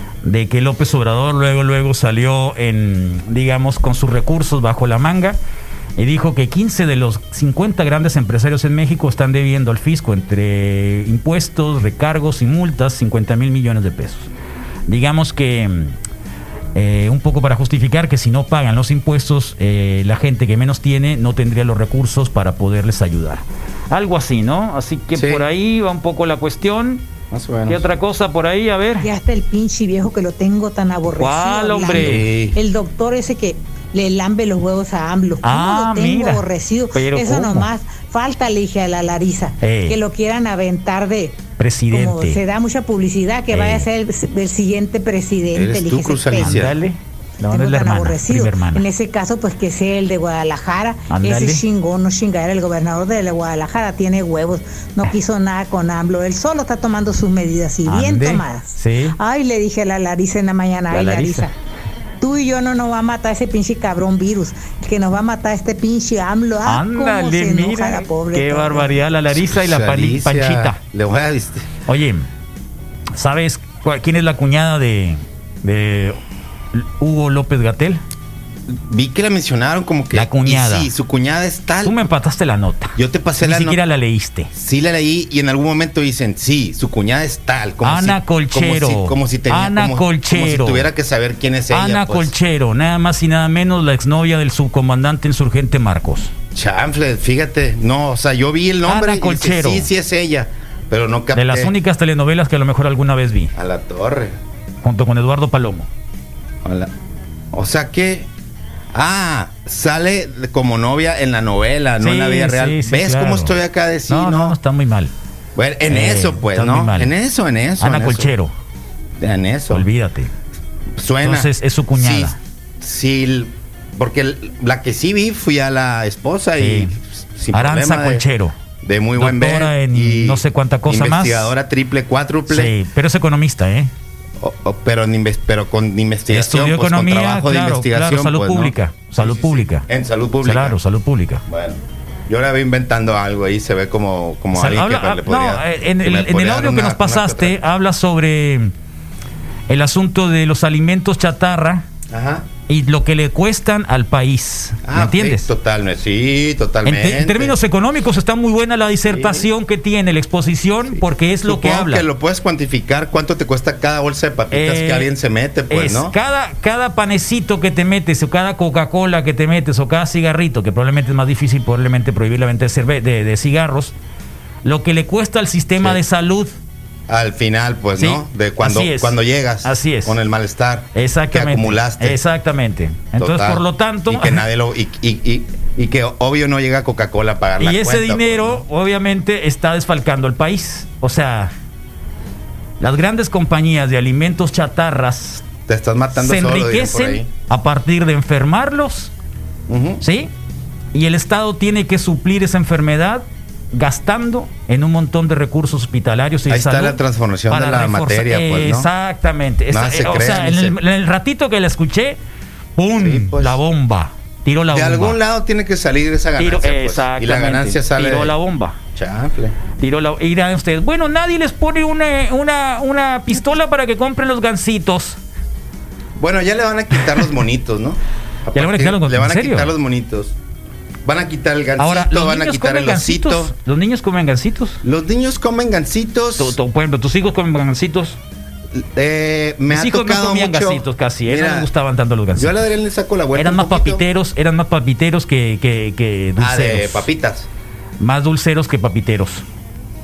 de que López Obrador luego, luego salió en, digamos, con sus recursos bajo la manga y dijo que 15 de los 50 grandes empresarios en México están debiendo al fisco entre impuestos, recargos y multas 50 mil millones de pesos. Digamos que mm, eh, un poco para justificar que si no pagan los impuestos, eh, la gente que menos tiene no tendría los recursos para poderles ayudar. Algo así, ¿no? Así que Sí. por ahí va un poco la cuestión. Más o menos. ¿Qué otra cosa por ahí? A ver. Ya hasta el pinche viejo que lo tengo tan aborrecido. ¿Cuál, hablando. hombre? El doctor ese que le lambe los huevos a AMLO. ¿Cómo Ah, lo tengo mira. aborrecido? Pero Eso ¿cómo? nomás. Falta, le dije a la Larisa, Ey. que lo quieran aventar de... Como se Presidente. da mucha publicidad, que Ey. vaya a ser el, el siguiente presidente. Eres le dije, tú, ese Cruz pendejo. Alicia. Ándale. No, no Tengo es la tan hermana, aborrecido. prima hermana. En ese caso, pues que sea el de Guadalajara, Ándale. ese chingón, no chingadera, el gobernador de la Guadalajara tiene huevos, Ah. no quiso nada con AMLO, él solo está tomando sus medidas y bien Ande. tomadas. Sí. Ay, le dije a la Larisa en la mañana, La ay, Larisa. Larisa. Tú y yo no nos va a matar ese pinche cabrón virus, que nos va a matar este pinche AMLO. Ah, cómo Ándale, se enoja mira. la pobre Qué torre. barbaridad, la Larisa y la pali- Alicia, Panchita. Le voy a viste. Oye, ¿sabes cuál- quién es la cuñada de, de Hugo López Gatel? vi que la mencionaron como que. La cuñada. Sí, su cuñada es tal. Tú me empataste la nota. Yo te pasé Ni la nota. siquiera la leíste. Sí, la leí y en algún momento dicen, sí, su cuñada es tal. Ana Colchero. Como si, como si tenía- Ana como- Como si Colchero. tuviera que saber quién es ella. Ana pues. Colchero, nada más y nada menos la exnovia del subcomandante insurgente Marcos. Chanfle, fíjate. No, o sea, yo vi el nombre Ana y dije, Colchero. sí, sí es ella. Pero no capté. De las únicas telenovelas que a lo mejor alguna vez vi. A la torre. Junto con Eduardo Palomo. Hola. O sea que. Ah, sale como novia en la novela, Ah, no en la Sí, vida real. sí, sí, ¿Ves claro. cómo estoy acá de sí? No, no, no, está muy mal. Bueno, en Eh, eso, pues, está muy ¿no? mal. En eso, en eso. Ana en eso. Colchero. En eso. Olvídate. Suena. Entonces, es su cuñada. Sí, sí, porque el- la que sí vi fui a la esposa y. sin Aranza problema de- Colchero. De, muy buen ver. Doctora en no sé cuánta cosa más. investigadora triple, cuádruple. Sí, pero es economista, ¿eh? O- o- pero, en inves- pero con investigación. Estudió pues, con economía, trabajo de claro, investigación. claro, salud pues, ¿no? pública, salud pública. En salud pública. Claro, salud pública. Bueno, yo la veo inventando algo ahí, se ve como, como O sea, alguien habla- que pues, le ah, podría. no, eh, en que el, me en el podría dar audio que una- nos una- pasaste habla sobre el asunto de los alimentos chatarra Ajá. y lo que le cuestan al país. ¿Me Ah, entiendes? sí, totalmente, sí, En, te- en totalmente. términos económicos está muy buena la disertación que tiene, la exposición, porque es lo que Supongo habla. que lo puedes cuantificar cuánto te cuesta cada bolsa de papitas Eh, que alguien se mete, pues, es ¿no? cada, cada panecito que te metes, o cada Coca-Cola que te metes, o cada cigarrito, que probablemente es más difícil probablemente prohibir la venta de, cerve- de, de cigarros, lo que le cuesta al sistema de salud. Al final, pues, Sí, ¿no? De cuando, así es. cuando llegas. Así es. Con el malestar que Exactamente. acumulaste. Exactamente. Entonces, Total. por lo tanto. Y que nadie lo. Y, y- y- y que obvio no llega Coca-Cola a pagar y la ese cuenta, pues, dinero, obviamente, está desfalcando al país. O sea, las grandes compañías de alimentos chatarras Te estás matando se solo, dirían por enriquecen ahí. a partir de enfermarlos, ¿sí? Y el Estado tiene que suplir esa enfermedad gastando en un montón de recursos hospitalarios y de Ahí está salud la transformación de para la reforzar- materia, pues, ¿no? Exactamente. Nada Esa- se eh, o crea sea, en ni el, se- pues. en el ratito que la escuché, ¡pum! La bomba. Tiro la de bomba. algún lado tiene que salir esa ganancia. Tiro- pues, y la exactamente. ganancia sale. Tiró de- la bomba. Chanfle. Tiró la, y dirán ustedes, bueno, nadie les pone una, una, una pistola para que compren los gansitos. Bueno, ya le van a quitar los monitos, ¿no? A Ya le van a quitar los- partir- le van a ¿en serio? quitar los monitos. Van a quitar el gancito, Ahora, los van a niños quitar comen el osito. gansitos. Los niños comen gansitos. Los niños comen gansitos. por ejemplo, tus hijos comen gansitos. Eh, me Mis ha hijos no tocado comían mucho. gansitos casi, eh, no Mira, les gustaban tanto los gansitos. Yo a la Adrián le saco la vuelta. eran un más poquito. papiteros, eran más papiteros que, que, que Ah, de dulceros. papitas. más dulceros que papiteros.